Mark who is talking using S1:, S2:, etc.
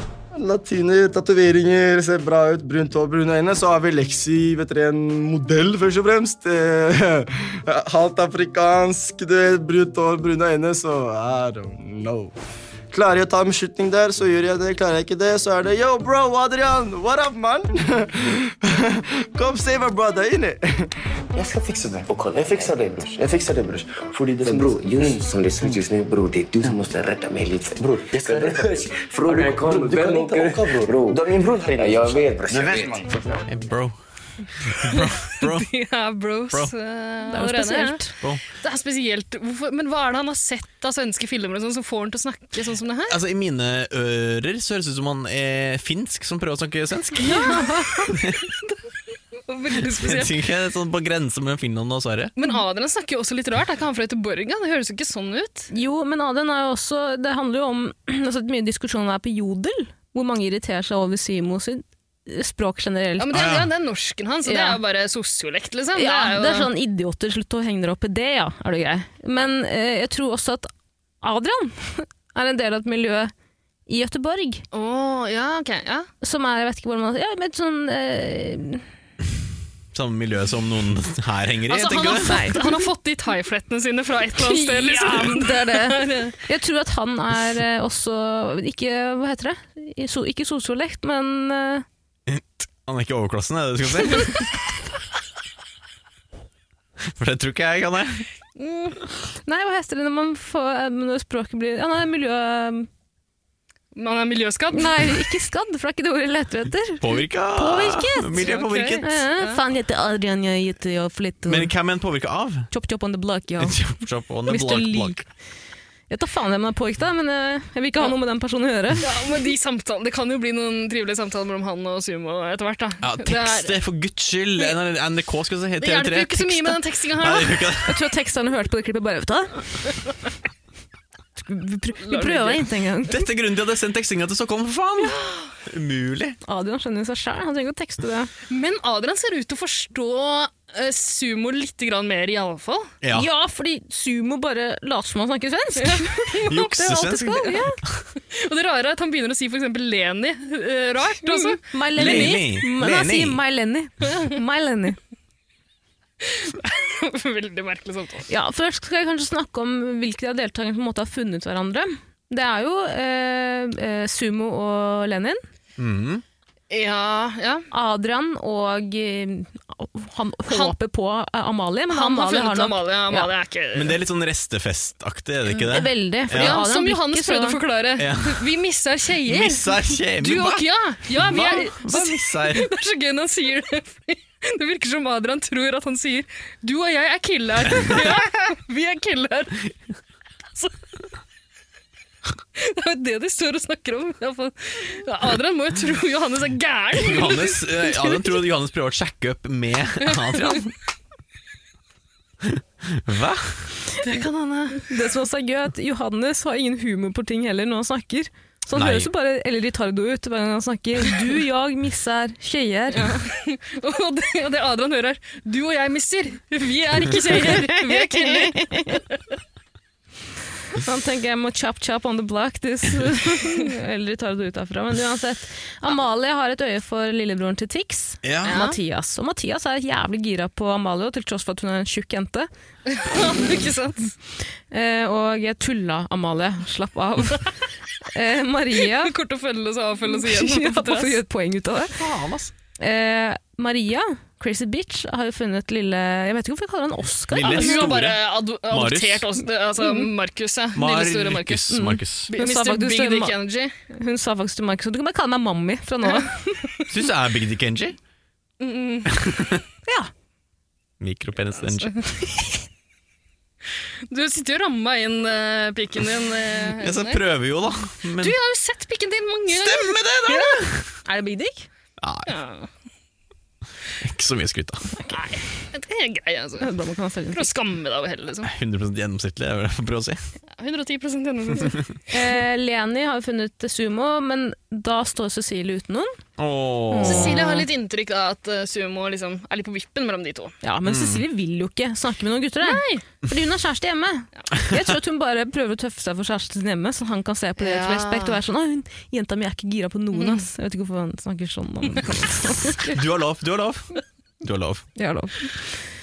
S1: Latiner, tatoveringer, ser bra ut, brunt hår, brune øyne. Så har vi Lexi, vet dere, en modell, først og fremst. Eh, Halvt afrikansk, du vet, brunt hår, brune øyne, så I don't know. Klarer jeg å ta en beslutning der, så gjør jeg det. Klarer jeg ikke det, så er det yo, bro, Adrian, what up, man? Kom, save our brother, inni.
S2: Jag ska fixa det.
S3: Och kolla,
S2: Jag fixar det brors. Jag fixar det brors. För det
S3: Men
S2: som liksom
S3: bror, just som det ser ut just nu bror, det är du som måste rädda mig lite.
S2: Bror, jag ska rädda dig.
S3: Frågan kom,
S2: du kan
S3: vem
S2: inte åka, bror.
S3: bror?
S2: Du har min bror här inne.
S3: Jag vet bror,
S2: Det
S3: jag
S2: vet
S3: vet.
S2: man.
S4: Eh, Bro.
S5: De er bros.
S4: Bro.
S5: eh,
S6: Det er jo
S5: allerede, ja.
S6: spesielt.
S5: Det er spesielt. Hvorfor, men hva er det han har sett av svenske filmer og sånn, som får han til å snakke sånn som det her?
S4: Altså, I mine ører så høres det ut som han er finsk som prøver å snakke svensk.
S5: Veldig
S4: Jeg
S5: spesielt.
S4: tenker jeg er sånn På grense mellom Finland og Sverige.
S5: Men Adrian snakker jo også litt rart. Er ikke han fra Göteborg? ja? Det høres jo ikke sånn ut.
S6: Jo, men Adrian er jo også Det handler jo om altså, det er mye diskusjon her på Jodel, hvor mange irriterer seg over Simo sitt språk generelt.
S5: Ja,
S6: Ja,
S5: men det, er- ja, det er norsken hans, og det er
S6: Ja.
S5: jo bare sosiolekt, liksom.
S6: det er sånn idioter, slutt å henge dere opp i det, ja, er du grei. Men eh, jeg tror også at Adrian er en del av et miljø i Gøteborg
S5: Å, ja, ok. Ja.
S6: som er, jeg vet ikke hvordan man ja, men et sånn eh,
S4: Samme miljø som noen her henger i.
S5: Altså, han,
S4: tenker
S5: har
S4: jeg.
S5: fått, han har fått de thaiflettene sine fra et eller annet sted,
S6: Ja,
S5: liksom.
S6: det er det. Jeg tror at han er eh, også Ikke hva heter det? I So, ikke sosiolekt, men eh,
S4: Han er ikke overklassen, er det du skal si? For det tror ikke jeg han er.
S6: Nei, hva heter det når man får eh, Når språket blir Ja, nei, miljø...
S5: Man er miljøskadd.
S6: Nei, ikke skadd, for det er ikke det ordet jeg leter etter.
S4: Påvirka!
S6: Påvirket.
S4: Miljøpåvirket.
S6: Eh, faen, jeg heter Adrian, jeg heter jeg flytter
S4: Men hvem er han påvirka av?
S6: Chop chop on the block, ja.
S4: Chop, chop on the
S6: Mr.
S4: block,
S6: Lee.
S4: block.
S6: Jeg tar faen hvem han er påvirket av, men eh, jeg vil ikke ha noe med den personen å gjøre.
S5: Ja, men de samtalene, Det kan jo bli noen trivelige samtaler mellom han og Sumo etter hvert. da.
S4: Ja,
S5: Det er-
S4: tekst eh, er for guds skyld! NRK skal si
S5: Det
S4: TV3.
S5: hjelper jo ikke så mye med den tekstinga
S4: Nei,
S5: her.
S4: det
S5: da.
S4: gjør ikke det.
S6: Jeg tror at teksterne hørte på det klippet bare vet du hva? Vi, pr vi prøver ikke engang.
S4: Dette er grunnen til at jeg sendte tekstinga til Stockholm, for faen! Umulig.
S6: Adrian skjønner jo seg sjæl, han trenger ikke å tekste det.
S5: Men Adrian ser ut til å forstå eh, Sumo litt grann mer, iallfall.
S6: Ja, fordi Sumo bare later som han snakker svensk.
S4: Juksesvensk.
S5: sånn.
S6: skal, ja.
S5: Og det rare er at han begynner å si f.eks. Leni eh, rart også.
S6: My
S4: Lenny.
S6: Lenny. Men han
S4: Lenny.
S6: sier My Lenny. My Lenny.
S5: Veldig merkelig samtale.
S6: Ja, først skal jeg kanskje snakke om hvilke av deltakerne som på en måte har funnet hverandre. Det er jo eh, eh, Sumo og Lenin.
S5: Ja, ja.
S6: Adrian og eh, Han håper på eh, Amalie, men
S5: Han
S6: Amalie
S5: har funnet
S6: har nok
S5: Amalie. Amalie er ikke
S4: Men det er litt sånn restefestaktig, er det
S5: Mm,
S4: ikke det?
S6: Veldig. Fordi
S5: ja,
S6: Adrian
S5: Som
S6: blir
S5: Johannes
S6: ikke så-
S5: prøvde å forklare.
S4: Ja.
S5: Vi misser tjejer.
S4: Missa kjemi...
S5: Du og Kia. Ja, vi
S4: Hva?
S5: er,
S4: Hva missa jeg?
S5: det er så gøy når han sier det. fordi Det virker som Adrian tror at han sier 'du og jeg er killer'. Ja, vi er killer. Altså, det er jo det de står og snakker om. i hvert fall. Ja, Adrian må jo tro Johannes er gæren.
S4: Johannes, eh, Adrian tror at Johannes prøver å sjekke opp med Adrian. Hva?
S6: Det som også er gøy, er at Johannes har ingen humor på ting heller når han snakker. Så han
S4: Nei.
S6: høres jo bare eller retardo ut hver gang han snakker. Du, jeg, misser, skeier.
S5: Og det, og det Adrian hører, er 'du og jeg mister'. Vi er ikke kjeller, vi er killer.
S6: Så han tenker jeg må chop chop on the block this. eller retardo ut herfra. Men uansett. Amalie har et øye for lillebroren til Tix.
S4: Ja.
S6: Mathias. Og Mathias er jævlig gira på Amalie, til tross for at hun er en tjukk jente.
S5: ikke sant?
S6: Eh, og jeg tulla Amalie. Slapp av. eh, Maria
S5: Kort å følge oss og avfølge oss
S6: Ja,
S5: igjen.
S6: hvorfor gjøre et poeng ut av det? Eh, Maria, Crazy Bitch, har jo funnet lille Jeg vet ikke hvorfor jeg kaller han Oscar.
S4: Lille.
S5: Ja, men hun har
S4: store.
S5: bare ado-
S4: Marius.
S5: adoptert oss, det- altså Markus, ja. Lille store Markus. Mm.
S4: Markus. Markus.
S6: Hun sa
S5: Mr.
S6: faktisk
S5: Big
S6: det,
S5: Dick
S6: Ma-
S5: Energy.
S6: Hun sa faktisk til Markus at du kan bare kalle meg Mammi fra nå av.
S4: Syns jeg er Big Dick Engie.
S5: Mm,
S6: Ja.
S4: Mikropenis Engie.
S5: Du sitter jo og rammer inn eh, pikken din. eh,
S4: Ja, så
S5: Henrik.
S4: prøver jo, da. Men
S5: du jeg har jo sett pikken din mange ganger.
S4: stemmer det, da!
S6: Er det Big Dick?
S4: Nei,
S5: Ja,
S4: ikke så mye skryt, da.
S5: det er grei, altså.
S6: Da må kan man selge den.
S5: Prøv å skamme deg over heller, liksom.
S4: 100 gjennomsnittlig, er det jeg prøver å si.
S5: 110 gjennomsnitt.
S6: Eh, Leni har jo funnet Sumo, men da står Cecilie uten noen.
S4: Åh.
S5: Cecilie har litt inntrykk av at eh, Sumo liksom er litt på vippen mellom de to.
S6: Ja,
S4: Mm.
S6: Men Cecilie vil jo ikke snakke med noen gutter. Der.
S5: Nei.
S6: Fordi hun har kjæreste hjemme. Jeg tror at hun bare prøver å tøffe seg for kjæresten sin hjemme, så han kan se på det
S5: Ja. Mm.
S6: med respekt og være sånn «Å, hun, 'Jenta mi er ikke gira på noen', ass. Jeg vet ikke hvorfor han snakker sånn om
S4: Du har lov, du har lov. Du har lov.
S6: Jeg har lov.